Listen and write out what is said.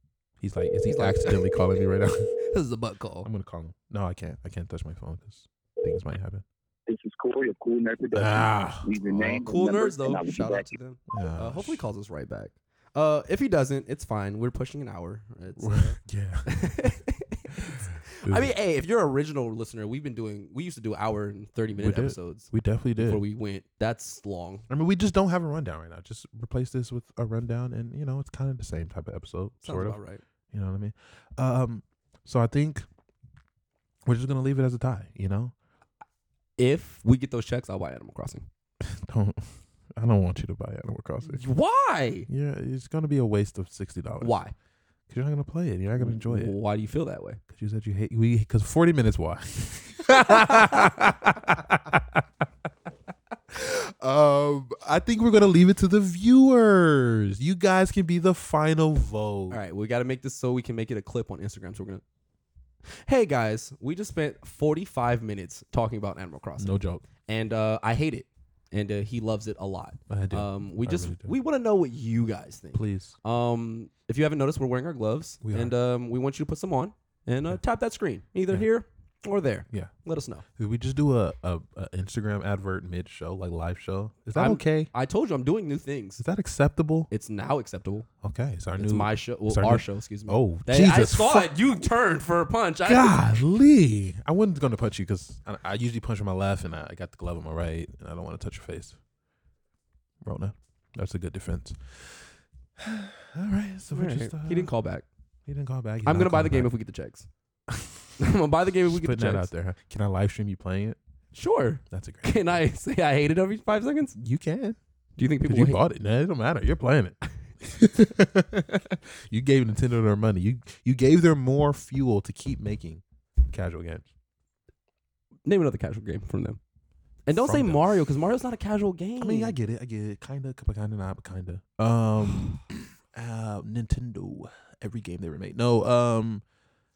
He's like, is he He's like- accidentally calling me right now? This is a butt call. I'm gonna call him. No, I can't. I can't touch my phone because things might happen. This is Corey of Cool Nerd Productions. Ah. Leave your Uh, name. cool and number, nerds and though. I'll be Shout back. out to them. Yeah. Uh, hopefully he calls us right back. Uh, if he doesn't, it's fine. We're pushing an hour. It's, uh, yeah. it's- I mean, hey, if you're an original listener, we've been doing. We used to do hour and thirty minute did. episodes we definitely did. before we went. That's long. I mean, we just don't have a rundown right now. Just replace this with a rundown, and you know, it's kind of the same type of episode, Sounds sort of. about right. You know what I mean? Um, so I think we're just gonna leave it as a tie. You know, If we get those checks, I'll buy Animal Crossing. don't I don't want you to buy Animal Crossing. Why? Yeah, it's gonna be a waste of sixty dollars. Why? Because you're not gonna play it. You're not gonna enjoy it. Why do you feel that way? Because you said you hate we. Because forty minutes. Why? um, I think we're gonna leave it to the viewers. You guys can be the final vote. All right, we got to make this so we can make it a clip on Instagram. So we're gonna. Hey guys, we just spent 45 minutes talking about Animal Crossing, No joke. and uh, I hate it, and uh, he loves it a lot. I do. Um, we I just really do. we want to know what you guys think. Please. Um, if you haven't noticed, we're wearing our gloves, We and um, we want you to put some on and uh, tap that screen, either Yeah. here or there. Yeah. Let us know. Did we just do a, a, a Instagram advert mid show, like live show? Is that I'm- okay? I told you I'm doing new things. Is that acceptable? It's now acceptable. Okay, it's our It's new my show. Well, it's our our new- show, excuse me. Oh, That- I Jesus! saw fuck. it. You turned for a punch. I- Golly, I wasn't gonna punch you because I, I usually punch with my left, and I, I got the glove on my right, and I don't want to touch your face. Rona, that's a good defense. All right, so All we're right. just uh, he didn't call back. He didn't call back. I'm gonna buy the game if we get the checks. I'm gonna buy the game if we Just get the putting checks. that out there. huh? Can I live stream you playing it? Sure. That's a great. Can I say I hate it every five seconds? You can. Do you think people? Because you hate- bought it. Nah, it don't matter. You're playing it. you gave Nintendo their money. You you gave them more fuel to keep making casual games. Name another casual game from them. And don't From say them. Mario because Mario's not a casual game. I mean, I get it. I get it. Kinda, but kinda not, but kinda. Um, uh, Nintendo. Every game they ever made. No. Um,